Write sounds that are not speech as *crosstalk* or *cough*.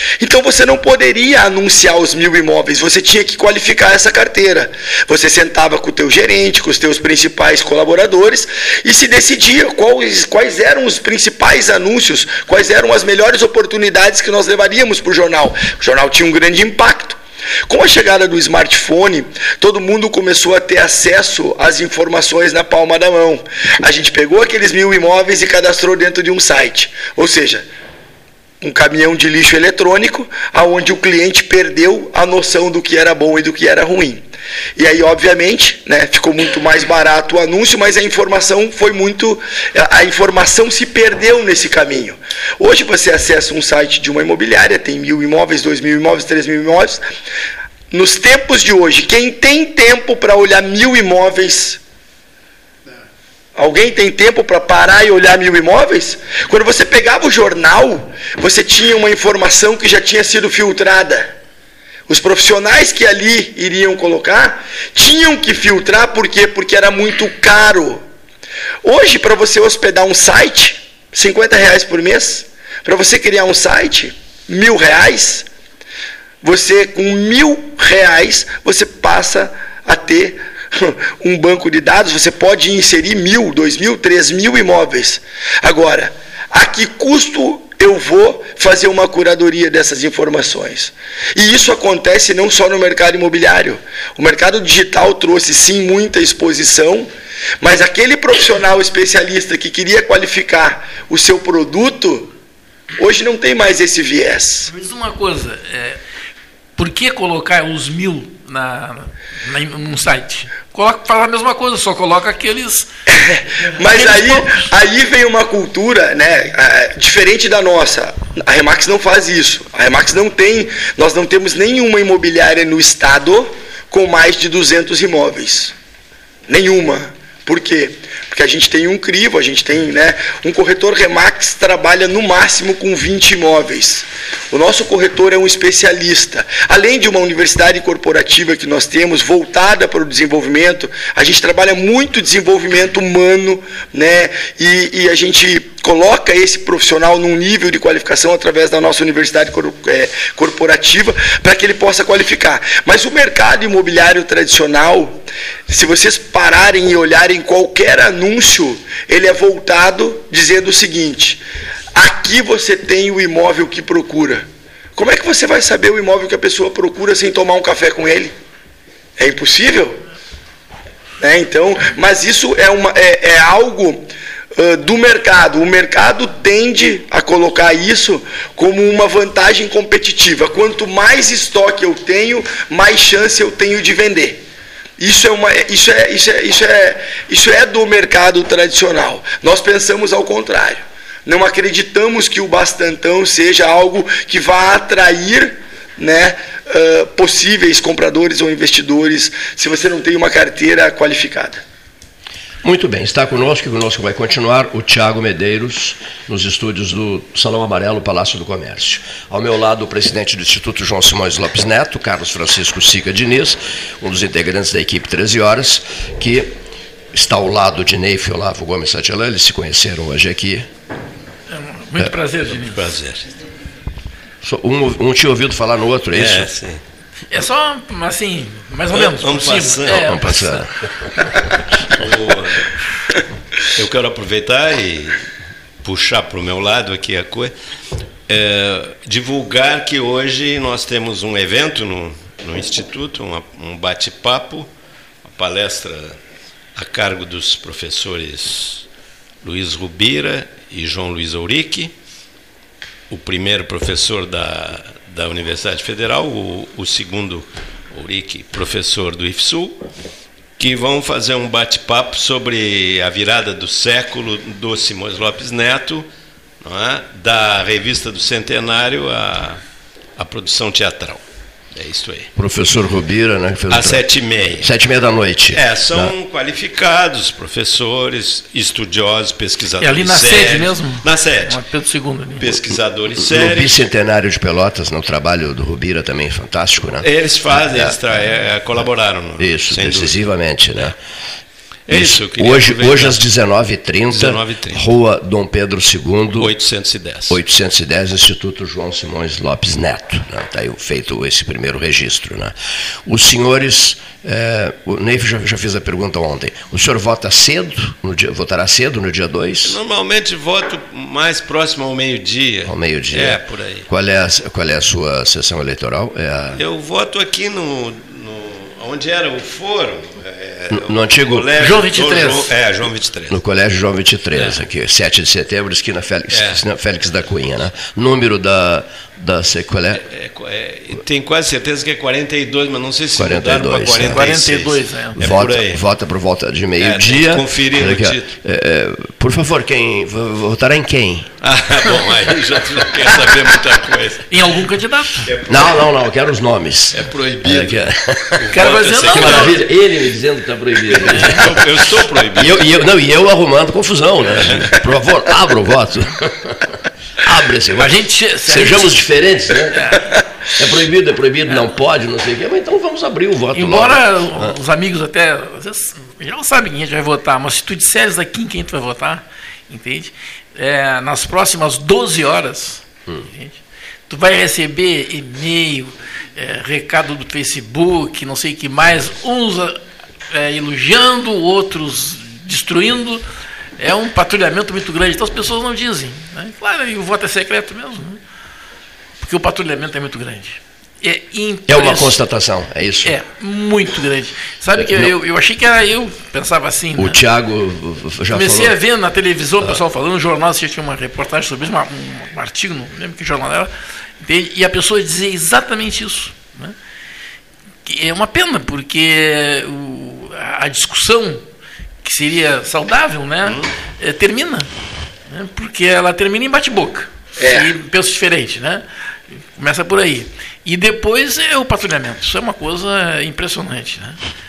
Então você não poderia anunciar os mil imóveis, você tinha que qualificar essa carteira. Você sentava com o teu gerente, com os teus principais colaboradores e se decidia quais, quais eram os principais anúncios, quais eram as melhores oportunidades que nós levaríamos para o jornal. O jornal tinha um grande impacto. Com a chegada do smartphone, todo mundo começou a ter acesso às informações na palma da mão. A gente pegou aqueles mil imóveis e cadastrou dentro de um site. Ou seja, um caminhão de lixo eletrônico, aonde o cliente perdeu a noção do que era bom e do que era ruim. E aí, obviamente, né, ficou muito mais barato o anúncio, mas a informação foi muito. A informação se perdeu nesse caminho. Hoje você acessa um site de uma imobiliária, tem mil imóveis, dois mil imóveis, três mil imóveis. Nos tempos de hoje, quem tem tempo para olhar mil imóveis Alguém tem tempo para parar e olhar mil imóveis? Quando você pegava o jornal, você tinha uma informação que já tinha sido filtrada. Os profissionais que ali iriam colocar tinham que filtrar, por quê? Porque era muito caro. Hoje, para você hospedar um site, 50 reais por mês. Para você criar um site, mil reais. Você, com mil reais, você passa a ter um banco de dados, você pode inserir mil, dois mil, três mil imóveis. Agora, a que custo eu vou fazer uma curadoria dessas informações? E isso acontece não só no mercado imobiliário. O mercado digital trouxe sim muita exposição, mas aquele profissional especialista que queria qualificar o seu produto, hoje não tem mais esse viés. Diz uma coisa, é, por que colocar os mil na, na, num site? Coloca, fala a mesma coisa, só coloca aqueles. *laughs* Mas aqueles aí, aí vem uma cultura né, diferente da nossa. A Remax não faz isso. A Remax não tem. Nós não temos nenhuma imobiliária no estado com mais de 200 imóveis. Nenhuma. Por quê? Porque a gente tem um crivo, a gente tem, né, um corretor Remax trabalha no máximo com 20 imóveis. O nosso corretor é um especialista. Além de uma universidade corporativa que nós temos voltada para o desenvolvimento, a gente trabalha muito desenvolvimento humano, né, e, e a gente coloca esse profissional num nível de qualificação através da nossa universidade é, corporativa para que ele possa qualificar. Mas o mercado imobiliário tradicional, se vocês pararem e olharem qualquer anúncio, ele é voltado dizendo o seguinte: aqui você tem o imóvel que procura. Como é que você vai saber o imóvel que a pessoa procura sem tomar um café com ele? É impossível. É, então, mas isso é, uma, é, é algo do mercado. O mercado tende a colocar isso como uma vantagem competitiva. Quanto mais estoque eu tenho, mais chance eu tenho de vender. Isso é, uma, isso, é, isso, é, isso, é, isso é do mercado tradicional. Nós pensamos ao contrário. Não acreditamos que o bastantão seja algo que vá atrair né, uh, possíveis compradores ou investidores se você não tem uma carteira qualificada. Muito bem, está conosco e conosco vai continuar o Tiago Medeiros, nos estúdios do Salão Amarelo, Palácio do Comércio. Ao meu lado, o presidente do Instituto João Simões Lopes Neto, Carlos Francisco Sica Diniz, um dos integrantes da equipe 13 Horas, que está ao lado de Neif Olavo Gomes Satielã, eles se conheceram hoje aqui. É, muito é, prazer, Diniz. Muito prazer. Um, um tinha ouvido falar no outro, é isso? É, sim. É só, assim, mais ou menos. Vamos passando. É, vamos passando. *laughs* Eu quero aproveitar e puxar para o meu lado aqui a coisa. É, divulgar que hoje nós temos um evento no, no Instituto, uma, um bate-papo, uma palestra a cargo dos professores Luiz Rubira e João Luiz Ourique, o primeiro professor da da Universidade Federal, o, o segundo, Urique, professor do IFSU, que vão fazer um bate-papo sobre a virada do século do Simões Lopes Neto, é? da revista do Centenário à produção teatral. É isso aí. Professor Rubira, né? Às sete e meia. Sete e meia da noite. É, são tá. qualificados, professores, estudiosos, pesquisadores. É ali na sérios, sede mesmo? Na sede. Uma Pedro II. Ali. Pesquisadores sérios. No Bicentenário de Pelotas, no trabalho do Rubira também fantástico, né? Eles fazem, é, eles é, colaboraram. Isso, decisivamente, dúvida. né? É isso, eu queria Hoje, aproveitar. hoje às 19h30, 19h30. Rua Dom Pedro II, 810. 810, Instituto João Simões Lopes Neto. Está aí feito esse primeiro registro. Né? Os senhores, eh, o Neif já, já fez a pergunta ontem, o senhor vota cedo, no dia, votará cedo no dia 2? Normalmente voto mais próximo ao meio-dia. Ao meio-dia? É, por aí. Qual é a, qual é a sua sessão eleitoral? É a- Eu voto aqui no onde era o foro. é, No- o no antigo- colégio João 23. João- é, João 23. no Colégio João 23, aqui, 7 de setembro, esquina Félix, É. esquina Félix da Cunha. Né? Número da, da se- qual é? É, é, tenho quase certeza que é 42, mas não sei se 42, mudaram para é. 46. 42, é. É vota, por aí. vota por volta de tem meio-dia. que conferir ó. título. É, é, por favor, quem vo- votará em quem? Ah, *laughs* bom, aí já tu não quer saber muita coisa. Em algum candidato. Não, não, não, eu quero os nomes. É proibido. *laughs* O é Que não, secreto. maravilha. Ele me dizendo que está proibido. Eu, eu estou proibido. E eu, e eu- não, e eu arrumando confusão, né? *laughs* Por favor, abra o voto. Abre esse voto. A gente, a Sejamos gente- diferentes, né? É proibido, é proibido, não pode, não sei o quê, mas então vamos abrir o voto Embora logo. os amigos até às vezes, já sabem quem a gente vai votar, mas se tu disseres aqui em quem tu vai votar, entende? É, nas próximas 12 horas, entende? tu vai receber e-mail, é, recado do Facebook, não sei o que mais, uns é, elogiando, outros destruindo. É um patrulhamento muito grande, então as pessoas não dizem. Né? Claro, e o voto é secreto mesmo, né? porque o patrulhamento é muito grande. É, É uma constatação, é isso? É, muito grande. Sabe que Não. eu, eu achei que era eu, pensava assim. O né? Tiago já Comecei falou. a ver na televisão o pessoal falando, no jornal você tinha uma reportagem sobre isso, uma- um, um artigo, não lembro que jornal era, e a pessoa dizia exatamente isso. Né? Que é uma pena, porque o- a, discussão, que seria saudável, né, eh, termina. Né? Porque ela termina em bate-boca. É. E penso diferente, né? Começa por aí. E depois é o patrulhamento. Isso é uma coisa impressionante, né?